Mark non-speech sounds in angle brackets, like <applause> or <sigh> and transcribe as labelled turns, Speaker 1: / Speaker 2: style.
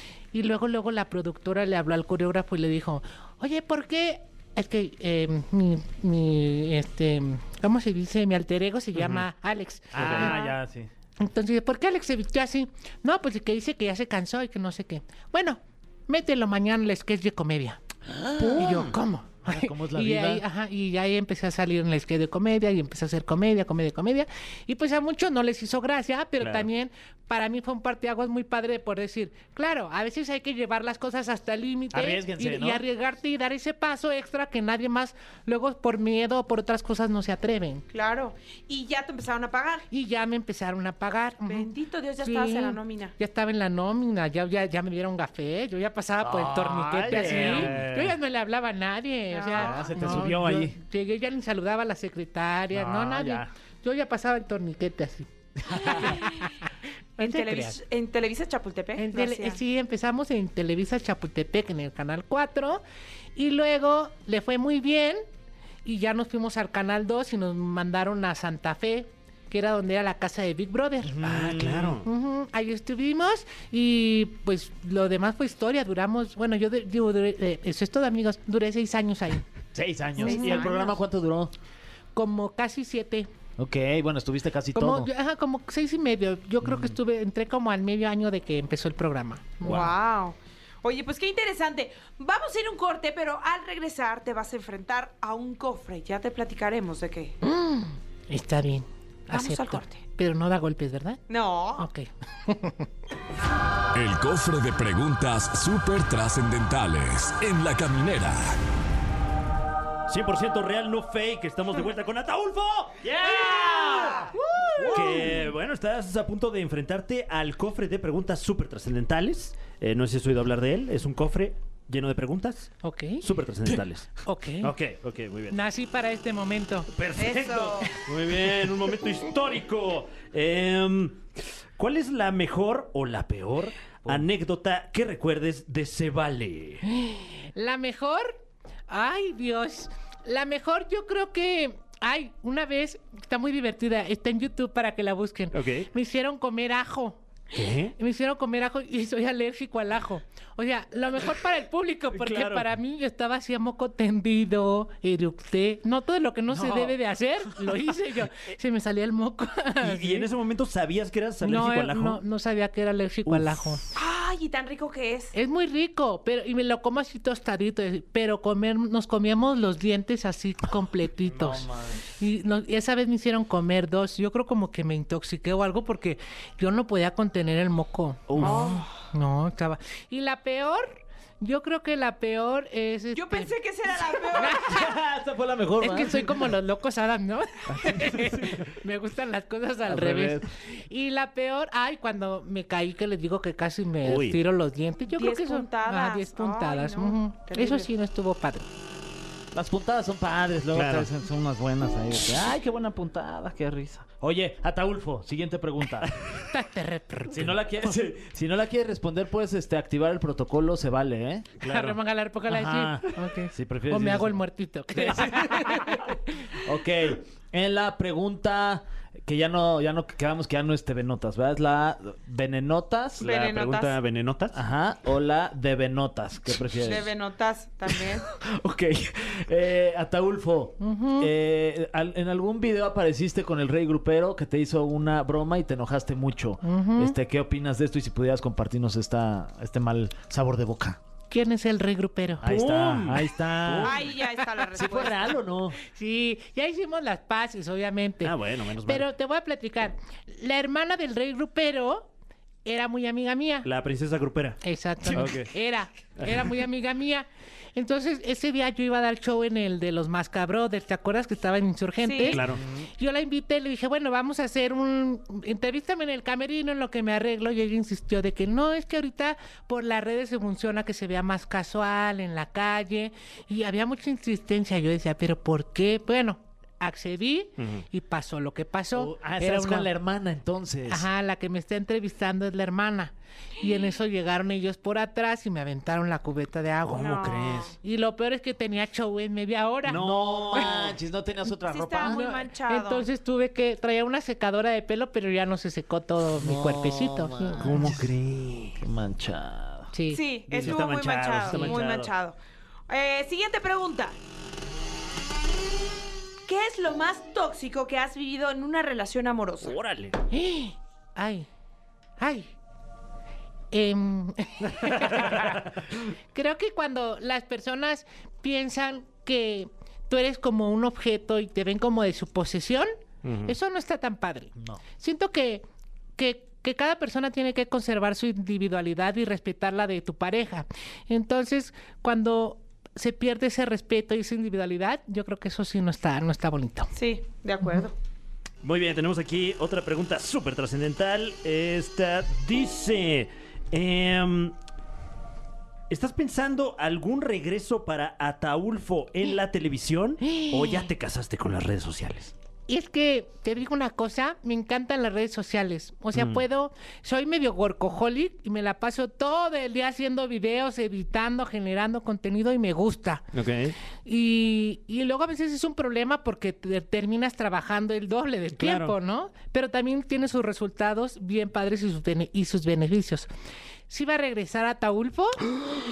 Speaker 1: Y luego, luego la productora le habló al coreógrafo y le dijo, oye, ¿por qué? Es que eh, mi, mi, este, ¿cómo se dice? Mi alter ego se llama Alex.
Speaker 2: Ah, ya, sí.
Speaker 1: Entonces, ¿por qué Alex se vistió así? No, pues que dice que ya se cansó y que no sé qué. Bueno, mételo mañana al sketch de comedia. Y yo, ¿cómo?
Speaker 3: Ah. ¿cómo es la
Speaker 1: <laughs> y
Speaker 3: vida?
Speaker 1: Ahí, ajá, y ahí empecé a salir en el sketch de comedia y empecé a hacer comedia, comedia, comedia. Y pues a muchos no les hizo gracia, pero
Speaker 2: Claro.
Speaker 1: también para mí fue un parteaguas muy padre por decir, claro, a veces hay que llevar las cosas hasta el límite
Speaker 2: Arriésguense,
Speaker 1: y,
Speaker 2: ¿no?
Speaker 1: y arriesgarte y dar ese paso extra que nadie más luego por miedo o por otras cosas no se atreven.
Speaker 4: Claro. Y ya te empezaron a pagar.
Speaker 1: Y ya me empezaron a pagar. ujú.
Speaker 4: Bendito Dios, ya estabas
Speaker 1: Sí,
Speaker 4: en la nómina.
Speaker 1: Ya estaba en la nómina, ya, ya, ya me dieron café, yo ya pasaba por el torniquete
Speaker 2: Ay,
Speaker 1: así.
Speaker 2: eh.
Speaker 1: Yo ya no le hablaba a nadie. o sea,
Speaker 3: Ah, se te
Speaker 1: no,
Speaker 3: subió
Speaker 1: yo
Speaker 3: ahí.
Speaker 1: Llegué, ya ni saludaba a la secretaria, no,
Speaker 2: No,
Speaker 1: nadie.
Speaker 2: ya.
Speaker 1: Yo ya pasaba el torniquete así.
Speaker 4: En,
Speaker 1: <laughs> No te
Speaker 4: Televis-
Speaker 1: creas.
Speaker 4: <laughs> en Televisa ¿Eh? Chapultepec.
Speaker 1: En
Speaker 4: lo
Speaker 1: tele-
Speaker 4: hacían.
Speaker 1: sí, empezamos en Televisa Chapultepec, en el Canal 4, y luego le fue muy bien, y ya nos fuimos al Canal 2 y nos mandaron a Santa Fe, que era donde era la casa de Big Brother.
Speaker 2: Ah, claro.
Speaker 1: Ujú, Ahí estuvimos y pues lo demás fue historia. Duramos, bueno, yo de- digo, duré- eh, eso es todo, amigos. Duré seis años ahí,
Speaker 3: Seis años.
Speaker 4: Seis
Speaker 3: ¿Y el
Speaker 4: años.
Speaker 3: programa cuánto duró?
Speaker 1: como casi siete.
Speaker 3: Ok, bueno, estuviste casi
Speaker 1: Como,
Speaker 3: todo.
Speaker 1: yo- ajá, como seis y medio. Yo creo que estuve, entré como al medio año de que empezó el programa.
Speaker 4: Wow. Oye, pues qué interesante. Vamos a ir a un corte, pero al regresar te vas a enfrentar a un cofre. Ya te platicaremos de qué.
Speaker 1: Está bien.
Speaker 4: Vamos al
Speaker 1: acepto.
Speaker 4: corte.
Speaker 1: Pero no da golpes, ¿verdad?
Speaker 4: No.
Speaker 1: Ok.
Speaker 5: El cofre de preguntas súper trascendentales en la caminera.
Speaker 2: 100% real, no fake. Estamos de vuelta con Ataulfo. ¡Yeah! Que bueno, estás a punto de enfrentarte al cofre de preguntas súper trascendentales. Eh, no sé si has oído hablar de él. Es un cofre lleno de preguntas
Speaker 1: Ok.
Speaker 2: súper trascendentales.
Speaker 1: Ok.
Speaker 2: Ok, ok, muy bien.
Speaker 1: Nací para este momento.
Speaker 2: Perfecto.
Speaker 4: Eso.
Speaker 2: Muy bien, un momento histórico. Em, ¿Cuál es la mejor o la peor
Speaker 1: Oh.
Speaker 2: anécdota que recuerdes de Se Vale?
Speaker 1: ¿Eh? La mejor, ay Dios, la mejor yo creo que, ay, una vez, está muy divertida, está en YouTube para que la busquen.
Speaker 2: Ok.
Speaker 1: Me hicieron comer ajo.
Speaker 2: ¿Qué?
Speaker 1: Me hicieron comer ajo y soy alérgico al ajo. O sea, lo mejor para el
Speaker 2: <laughs>
Speaker 1: público, porque
Speaker 2: Claro.
Speaker 1: para mí yo estaba así a moco tendido, eructé. No, todo lo que no, se
Speaker 2: No.
Speaker 1: debe de hacer, lo hice
Speaker 2: <laughs>
Speaker 1: yo. Se me salía el moco.
Speaker 2: ¿Y, y en ese momento sabías que eras alérgico
Speaker 1: Ah, <laughs> no, eh,
Speaker 2: al ajo?
Speaker 1: no, no sabía que era alérgico al
Speaker 2: Uf.
Speaker 1: ajo.
Speaker 4: Ay, y tan rico que es.
Speaker 1: Es muy rico, pero y me lo como así tostadito, eh, pero comer, nos comíamos los dientes así completitos. y, no- y esa vez me hicieron comer dos. Yo creo como que me intoxiqué o algo porque yo no podía contener el moco. No, estaba. Y la peor, yo creo que la peor es.
Speaker 4: Yo
Speaker 1: este,
Speaker 4: pensé que esa era
Speaker 1: <laughs>
Speaker 4: la peor.
Speaker 3: <laughs> Esta fue la mejor,
Speaker 1: es
Speaker 3: ¿va?
Speaker 1: que soy como los locos Adam, ¿no? me gustan las cosas al,
Speaker 3: Al
Speaker 1: revés.
Speaker 3: revés.
Speaker 1: Y la peor, ay, cuando me caí que les digo que casi me
Speaker 2: Uy.
Speaker 1: tiro los dientes. Yo creo
Speaker 4: Diez
Speaker 1: que son
Speaker 4: puntadas.
Speaker 1: 10
Speaker 4: Ay,
Speaker 1: puntadas.
Speaker 4: no,
Speaker 1: ujú. Eso
Speaker 4: terrible.
Speaker 1: sí no estuvo padre.
Speaker 3: Las puntadas son padres, luego
Speaker 2: Claro.
Speaker 3: te- son unas buenas ahí. de que, Ay, qué buena puntada, qué risa. Oye, Ataulfo, siguiente <laughs> pregunta. Si no la quieres, si, si no la quieres responder, puedes este, activar el protocolo, se vale, ¿eh?
Speaker 2: Claro.
Speaker 1: Arremangalar, póngala
Speaker 3: Ajá.
Speaker 1: así. Ok.
Speaker 3: Sí, prefieres
Speaker 1: o me
Speaker 3: decir
Speaker 1: hago el
Speaker 3: eso.
Speaker 1: muertito.
Speaker 3: Ok, en la pregunta que ya no, ya no quedamos que ya no es TV Notas, ¿verdad? Es la Venenotas,
Speaker 2: La
Speaker 4: Venenotas.
Speaker 2: pregunta venenotas. Ah,
Speaker 3: ajá, o la Devenotas, ¿qué prefieres?
Speaker 4: Debe notas también.
Speaker 3: <laughs> Ok, eh, Ataulfo, eh, al- en algún video apareciste con el Rey Grupero que te hizo una broma y te enojaste mucho. este, ¿Qué opinas de esto y si pudieras compartirnos esta, este mal sabor de boca?
Speaker 1: <laughs> ¿Quién es el rey grupero?
Speaker 3: Ahí
Speaker 2: ¡Pum!
Speaker 3: está, ahí está.
Speaker 4: Ahí ya está la
Speaker 3: ¿Sí fue
Speaker 4: respuesta.
Speaker 3: real o
Speaker 1: <laughs>
Speaker 3: no?
Speaker 1: Sí, ya hicimos las paces, obviamente.
Speaker 2: Ah, bueno, menos mal.
Speaker 1: Pero te voy a platicar. La hermana del rey grupero era muy amiga mía.
Speaker 2: La princesa grupera.
Speaker 1: Exactamente.
Speaker 2: Sí, ok.
Speaker 1: Era, era muy amiga mía. Entonces, ese día yo iba a dar show en el de los Mascabrothers, ¿te acuerdas que estaba en Insurgente?
Speaker 4: Sí.
Speaker 2: Claro.
Speaker 1: Yo la invité y le dije, bueno, vamos a hacer un... Entrevístame en el camerino en lo que me arreglo. Y ella insistió de que no, es que ahorita por las redes se funciona que se vea más casual en la calle. Y había mucha insistencia. Yo decía, pero ¿por qué? Bueno, accedí y pasó lo que pasó.
Speaker 2: Oh,
Speaker 3: ah,
Speaker 1: Era
Speaker 3: estabas
Speaker 1: una-
Speaker 3: con la hermana entonces.
Speaker 1: Ajá, la que me está entrevistando es la hermana. Y en eso llegaron ellos por atrás y me aventaron la cubeta de agua.
Speaker 4: No. crees?
Speaker 1: Y lo peor es que tenía show en media hora.
Speaker 3: No manches, ¿no tenías otra
Speaker 4: Sí
Speaker 3: ropa?
Speaker 4: estaba muy
Speaker 1: Ah, No,
Speaker 4: manchado.
Speaker 1: Entonces tuve que traer una secadora de pelo, pero ya no se secó todo mi cuerpecito.
Speaker 3: ¿Cómo crees? Manchado.
Speaker 1: Sí.
Speaker 4: Sí,
Speaker 2: Dice,
Speaker 4: estuvo
Speaker 2: está
Speaker 4: muy
Speaker 2: manchado,
Speaker 4: manchado,
Speaker 2: está
Speaker 4: muy
Speaker 2: manchado.
Speaker 4: manchado. Eh, siguiente pregunta. ¿Qué es lo más tóxico que has vivido en una relación amorosa?
Speaker 2: Órale.
Speaker 1: Ay, ay. Em, <laughs> creo que cuando las personas piensan que tú eres como un objeto y te ven como de su posesión, eso no está tan padre.
Speaker 2: No.
Speaker 1: Siento que, que, que cada persona tiene que conservar su individualidad y respetar la de tu pareja. Entonces, cuando se pierde ese respeto y esa individualidad, yo creo que eso sí no está, no está bonito.
Speaker 4: Sí, de acuerdo.
Speaker 2: Muy bien, tenemos aquí otra pregunta súper trascendental. Esta dice... em, ¿Estás pensando algún regreso para Ataulfo en la televisión o ya te casaste con las redes sociales?
Speaker 1: Y es que te digo una cosa, me encantan las redes sociales. O sea, puedo, soy medio workaholic y me la paso todo el día haciendo videos, editando, generando contenido y me gusta.
Speaker 2: Ok.
Speaker 1: Y, y luego a veces es un problema porque te- terminas trabajando el doble del
Speaker 2: Claro.
Speaker 1: tiempo, ¿no? Pero también tiene sus resultados bien padres y sus, bene- y sus beneficios. Sí va a regresar a
Speaker 2: <gasps>
Speaker 1: Taulfo,